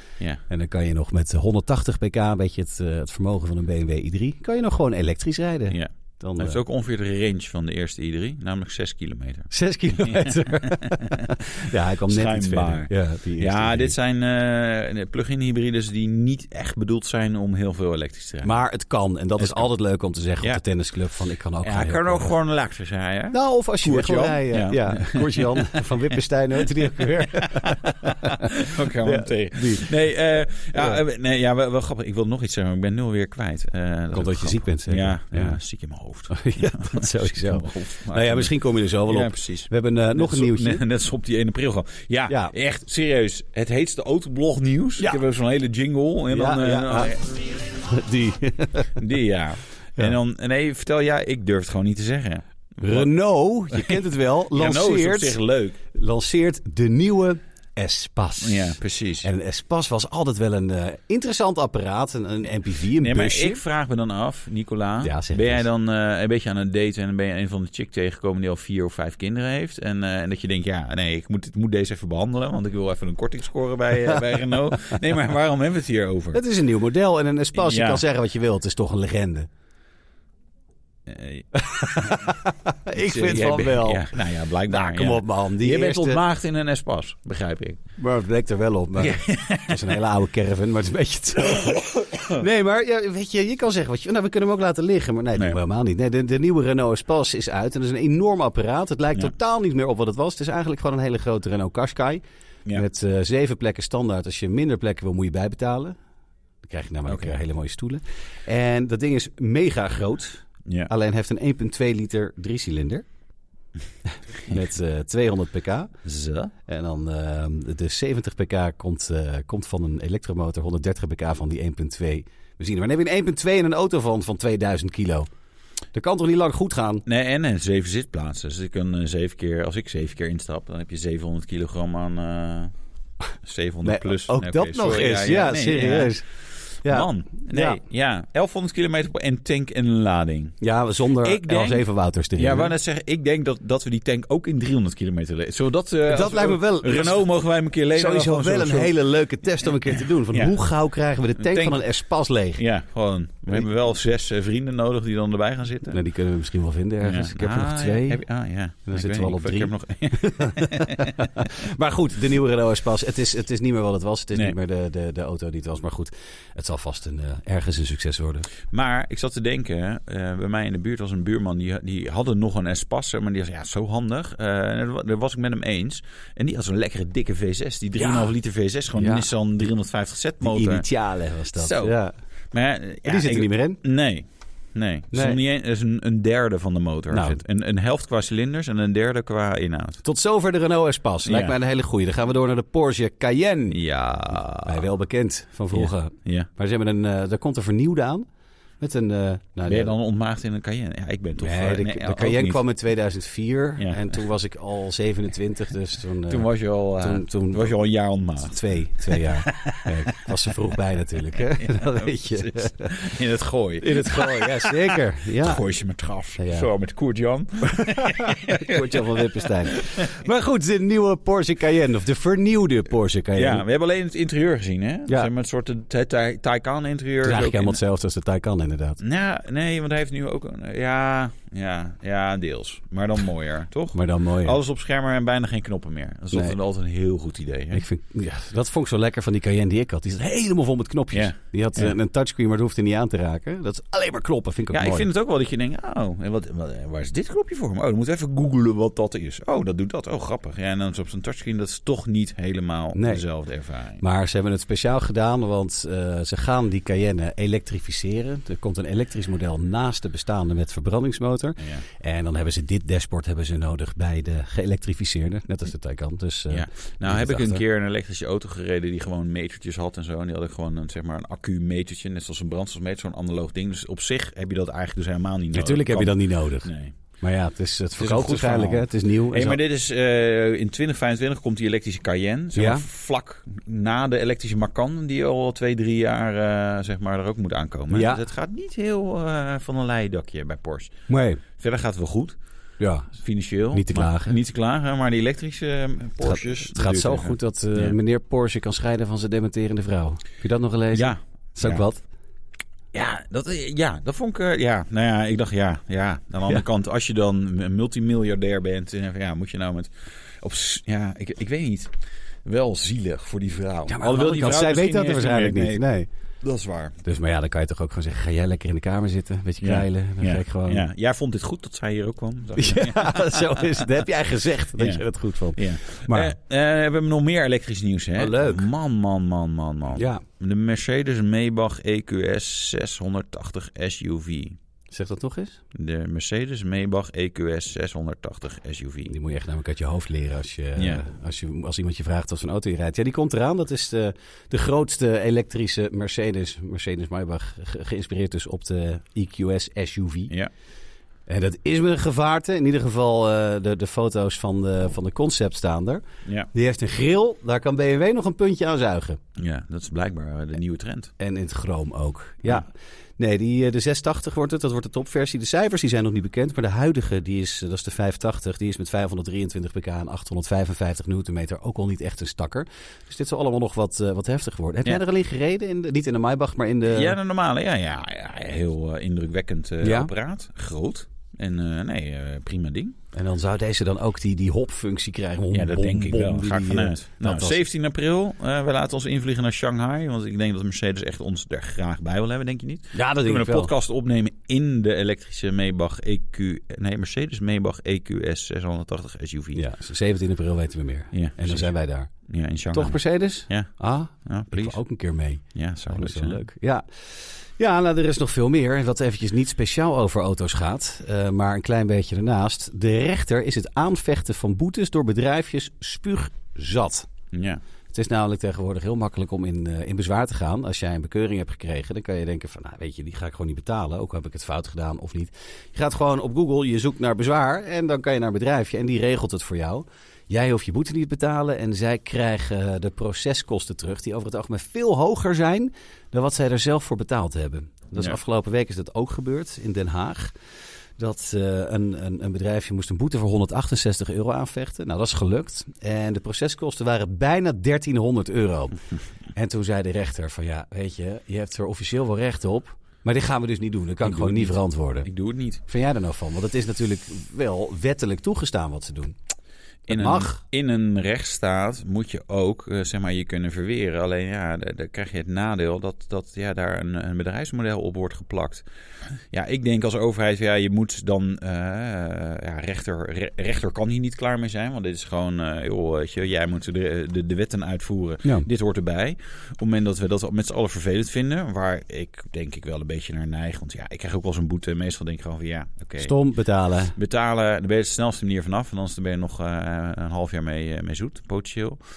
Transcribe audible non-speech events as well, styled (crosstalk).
ja. En dan kan je nog met 180 pk, een beetje het, eh, het vermogen van een BMW i3, kan je nog gewoon elektrisch rijden. ja. Dan, Hij heeft eh, ook ongeveer de range van de eerste i3, namelijk 6 kilometer. Zes kilometer. (laughs) ja, hij kwam net iets verder. Schijnbaar. Ja, die eerste Ja, keer. dit zijn eh, plug-in hybrides die niet echt bedoeld zijn om heel veel elektrisch te rijden. Maar het kan. En dat Het is kan. altijd leuk om te zeggen Ja. op de tennisclub. Van, ik kan ook Ja, gewoon hij heel kan ook kort. gewoon elektrisch rijden. hè? Nou, of als je weg Koert wil Jan. rijden. Ja. Ja. Koert Jan van Wippenstein. Hoort hij die ook weer? (laughs) Ook helemaal tegen. Nee, eh, ja, eh, nee ja, wel, wel grappig. Ik wil nog iets zeggen, maar ik ben nul weer kwijt. Eh, dat Komt is dat je grappig. ziek bent, zeg. Ja, ja. Ja. ziek in mijn hoofd. ja, dat Ziek in sowieso. mijn hoofd. Maar Nou ja, misschien kom je er zo wel Ja, op. precies. We hebben eh, nog Net een zo- nieuwtje. (laughs) Net, net zo op die 1 april gewoon. Ja, Ja. echt serieus. Het heetste autoblog nieuws. Ja. Ik heb ook zo'n hele jingle. En Ja, dan, eh, ja, ja. Die Die ja. En dan, nee, vertel jij, ik durf het gewoon niet te zeggen. (laughs) Renault, je kent het wel, Renault is op lanceert, zich leuk. lanceert de nieuwe Espas. Ja, precies. En een Espas was altijd wel een eh, interessant apparaat. Een, een MPV, een Nee, maar busje. ik vraag me dan af, Nicola. Ja, zeg ben jij eens. dan eh, een beetje aan het daten en dan ben je een van de chick tegengekomen die al vier of vijf kinderen heeft? En, eh, en dat je denkt, ja, nee, ik moet, ik moet deze even behandelen, want ik wil even een korting scoren bij, eh, (laughs) bij Renault. Nee, maar waarom hebben we het hier over? Het is een nieuw model. En een Espas, je Ja. kan zeggen wat je wilt. Het is toch een legende. Eh, Ik eh, vind jij van bent- wel. Ja, nou ja, blijkbaar. Nou, kom ja. op man. Die je bent eerste- ontmaagd in een S-pas, begrijp ik. Maar het lijkt er wel op. Maar Het is een hele oude caravan, maar het is een beetje hetzelfde. (coughs) Nee, maar ja, weet je, je kan zeggen wat je... Nou, we kunnen hem ook laten liggen, maar nee, dat Nee. doen we helemaal niet. Nee, de, de nieuwe Renault Espace is uit en dat is een enorm apparaat. Het lijkt Ja. totaal niet meer op wat het was. Het is eigenlijk gewoon een hele grote Renault Qashqai. Ja. Met eh, zeven plekken standaard. Als je minder plekken wil, moet je bijbetalen. Dan krijg je namelijk Oké. eh, hele mooie stoelen. En dat ding is mega groot. Ja. Alleen heeft een 1,2 liter driecilinder. (laughs) Met eh, 200 pk. Zo. En dan eh, de 70 pk komt, eh, komt van een elektromotor, 130 pk van die 1.2 benzine. Maar dan heb je een 1.2 en een auto van, van 2000 kilo. Dat kan toch niet lang goed gaan? Nee, en, en zeven zitplaatsen. Dus ik kan eh, zeven keer, als ik zeven keer instap, dan heb je 700 kilogram aan eh, 700 Nee, plus. ook Nee, oké, dat nog sorry. eens. Ja, nee, serieus. Ja. Man, nee, Ja. ja. 1100 kilometer op en tank en een lading. Ja, zonder Ik denk- L7 Wouters erin. Ja, wou net zeggen, ik denk dat, dat we die tank ook in 300 kilometer leveren. Zodat, eh, Dat als we- lijkt me wel- Renault mogen wij hem een keer leveren. Sowieso Gewoon wel zo- een zo- hele leuke test om een keer te doen. Van Ja. Hoe gauw krijgen we de tank, tank- van een Espas leeg? Ja, gewoon. We hebben wel zes eh, vrienden nodig die dan erbij gaan zitten. Nou, die kunnen we misschien wel vinden ergens. Ja. Ik heb er Ah, nog twee. ja. Heb je- ah, ja. Ik zitten weet we al niet, op ik drie. heb nog (laughs) Maar goed, de nieuwe Renault Espas. Het is, het is niet meer wat het was. Het is Nee. niet meer de, de, de auto die het was. Maar goed, het zal vast een, eh, ergens een succes worden. Maar ik zat te denken, eh, bij mij in de buurt was een buurman die, die hadden nog een Espace, maar die zei ja, zo handig. Eh, en dat wa- daar was ik met hem eens. En die had zo'n lekkere dikke V6, die 3,5 liter V6, gewoon Ja. Nissan 350 Z Die motor. initialen was dat. Zo. Ja. Maar eh, ja, die zit er ik- niet meer in. Nee. Nee, Het is Nee. nog niet een, het is een, een derde van de motor. Nou. Zit Een, een helft qua cilinders en een derde qua inhoud. Tot zover de Renault Espace. Lijkt Ja. mij een hele goeie. Dan gaan we door naar de Porsche Cayenne. Ja. Mij wel bekend van vroeger. ja. Maar ze hebben een, eh, daar komt een vernieuwde aan. Met een... eh, nou, Ben je de- dan ontmaagd in een Cayenne? Ja, ik ben toch... Nee, eh, de, nee, de ook Cayenne niet. kwam in 2004. Ja. En toen was ik al 27. Dus toen... eh, Toen was je al, eh, toen- toen, toen- was je al een jaar (laughs) ontmaagd. Twee, twee jaar. (laughs) Ja, ik was er vroeg bij natuurlijk. Hè? (laughs) dat weet je. Precies. In het gooi. In het gooi, ja zeker. Ja. Gooi ze met gras. Ja. Zo, met Koert Jan. Kortje van Wippenstein. Maar goed, de nieuwe Porsche Cayenne. Of de vernieuwde Porsche Cayenne. Ja, we hebben alleen het interieur gezien, hè? Ja. Zeg maar een soort Ty- Ty- Taycan-interieur. Het is Ook eigenlijk in- helemaal hetzelfde als de Taycan inderdaad. Nou, nee, want hij heeft nu ook een... Ja, ja, ja, deels. Maar dan mooier, toch? Maar dan mooier. Alles op schermen en bijna geen knoppen meer. Dat is Nee. altijd- altijd een heel goed idee, hè? Ik vind, ja, dat vond ik zo lekker van die Cayenne die ik had. Die zat helemaal vol met knopjes. Ja. Die had eh, Ja. een, een touchscreen, maar dat hoefde niet aan te raken. Dat is alleen maar kloppen, vind ik ook Ja, ik mooi. vind het ook wel dat je denkt, oh, en wat, wat- waar is dit knopje voor? Oh, dan moet ik even googelen wat dat is. Oh, dat doet dat. Oh, grappig. Ja, en dan is op zo'n touchscreen, dat is toch niet helemaal Nee. dezelfde ervaring. Maar ze hebben het speciaal gedaan, want eh, ze gaan die Cayenne elektrificeren. Er komt een elektrisch model naast de bestaande met verbrandingsmotor. Ja. En dan hebben ze dit dashboard hebben ze nodig bij de geëlektrificeerde, net als de Taycan. Dus eh, Ja. Nou dat heb ik achter. een keer een elektrische auto gereden die gewoon metertjes had en zo. En die had ik gewoon een, zeg maar een accu-metertje, net zoals een brandstofmeter, zo'n analoog ding. Dus op zich heb je dat eigenlijk dus helemaal niet nodig. natuurlijk heb je dat niet nodig. Kan- Nee. Maar ja, het, is, het een verkoopt goed waarschijnlijk, hè? verhaal. het is nieuw. en Hey, zo. maar dit is eh, in 2025 komt die elektrische Cayenne. Zeg maar Ja. Vlak na de elektrische Macan, die al twee, drie jaar eh, zeg maar, er ook moet aankomen. Ja. Dus het gaat niet heel eh, van een leien dakje bij Porsche. Nee, Verder gaat het wel goed, ja, financieel. Niet te Maar- klagen. Niet te klagen, maar die elektrische eh, Porsches... Het gaat zo goed dat eh, Ja. meneer Porsche kan scheiden van zijn dementerende vrouw. Heb je dat nog gelezen? Ja, Dat is ook ja. wat. Ja, dat, ja, dat vond ik... eh, Ja, nou ja, ik dacht ja. ja. Aan de andere Ja. kant, als je dan een multimiljardair bent... en ja, moet je nou met... Op, s- ja, ik, ik weet niet. Wel zielig voor die vrouw. Ja, maar Alhoewel aan de die andere kant, vrouw dus zij weet misschien dat er echt waarschijnlijk meer- niet. nee, Nee. Dat is waar. Dus, maar ja, dan kan je toch ook gewoon zeggen, ga jij lekker in de kamer zitten, een beetje Ja. kwijlen. Dan ja. ga ik gewoon... ja. Jij vond dit goed dat zij hier ook kwam? zag je? (laughs) Ja, zo is het. Dat heb jij gezegd dat Ja. je het goed vond. Ja. Maar- Eh, eh, we hebben nog meer elektrisch nieuws, hè? Oh, leuk. Man, man, man, man, man. Ja, De Mercedes Maybach E EQS 680 SUV. zeg dat nog eens. De Mercedes Maybach E EQS 680 SUV. Die moet je echt namelijk uit je hoofd leren als, je, Ja. als, je, als iemand je vraagt wat voor een auto je rijdt. Ja, die komt eraan. Dat is de, de grootste elektrische Mercedes, Mercedes Maybach, ge- geïnspireerd dus op de EQS SUV. Ja. En dat is met een gevaarte. In ieder geval eh, de, de foto's van de, van de concept staan er. Ja. Die heeft een grill, daar kan BMW nog een puntje aan zuigen. ja, dat is blijkbaar eh, de nieuwe trend. En in het chroom ook. Ja. Nee, die, eh, de 680 wordt het. Dat wordt de topversie. De cijfers die zijn nog niet bekend. Maar de huidige, die is, eh, dat is de 580. Die is met 523 pk en 855 newtonmeter ook al niet echt een stakker. Dus dit zal allemaal nog wat, eh, wat heftig worden. Heb Ja. jij er al in gereden? In de- niet in de Maybach, maar in de... ja, de normale. Ja, ja, ja heel eh, indrukwekkend eh, Eh, Ja. apparaat. Groot. En eh, nee, eh, prima ding. En dan zou deze dan ook die, die hopfunctie krijgen. Bom, Ja, dat bom, denk ik bom, wel. die- Ga ik die, eh, vanuit. Nou, dat was- 17 april. eh, we laten ons invliegen naar Shanghai. Want ik denk dat Mercedes echt ons er graag bij wil hebben, denk je niet? Ja, dat We denk kunnen ik een wel. podcast opnemen in de elektrische Maybach EQ... Nee, Mercedes Maybach E EQS 680 SUV. Ja, 17 april weten we meer. Ja, En dan precies. zijn wij daar. Ja, in Shanghai. Toch Mercedes? Ja. Ah, Ja, ik wil please. ook een keer mee. Ja, zou leuk Oh, dat is zijn. wel leuk. Ja, ja nou, er is nog veel meer. En Wat eventjes niet speciaal over auto's gaat, eh, maar een klein beetje ernaast. De rechter is het aanvechten van boetes door bedrijfjes spuugzat. Ja. Het is namelijk tegenwoordig heel makkelijk om in, eh, in bezwaar te gaan. Als jij een bekeuring hebt gekregen, dan kan je denken van... Nou, weet je, die ga ik gewoon niet betalen. Ook al heb ik het fout gedaan of niet. Je gaat gewoon op Google, je zoekt naar bezwaar... en dan kan je naar een bedrijfje en die regelt het voor jou. Jij hoeft je boete niet te betalen... en zij krijgen eh, de proceskosten terug... die over het algemeen veel hoger zijn... dan wat zij er zelf voor betaald hebben. Dat is Ja. afgelopen week is dat ook gebeurd in Den Haag... Dat eh, een, een, een bedrijfje moest een boete voor 168 euro aanvechten. Nou, dat is gelukt. En de proceskosten waren bijna (laughs) 1300 euro. en toen zei de rechter van ja, weet je, je hebt er officieel wel recht op. Maar dit gaan we dus niet doen. Dat kan ik, Ik doe gewoon niet het niet. verantwoorden. Ik doe het niet. Vind jij er nou van? Want het is natuurlijk wel wettelijk toegestaan wat ze doen. In Het mag. Een, in een rechtsstaat moet je ook eh, zeg maar, je kunnen verweren. Alleen ja, daar, daar krijg je het nadeel dat, dat ja, daar een, een bedrijfsmodel op wordt geplakt. Ja, ik denk als overheid, ja, je moet dan... eh, ja, rechter, re- rechter kan hier niet klaar mee zijn. Want dit is gewoon, eh, joh, weet je, jij moet de, de, de wetten uitvoeren. Ja. Dit hoort erbij. Op het moment dat we dat met z'n allen vervelend vinden... waar ik denk ik wel een beetje naar neig. Want ja, ik krijg ook wel zo'n boete. En meestal denk ik gewoon van ja, oké Stom betalen. betalen. Dan ben je de snelste manier vanaf. En anders ben je nog eh, een half jaar mee, eh, mee zoet, potentieel.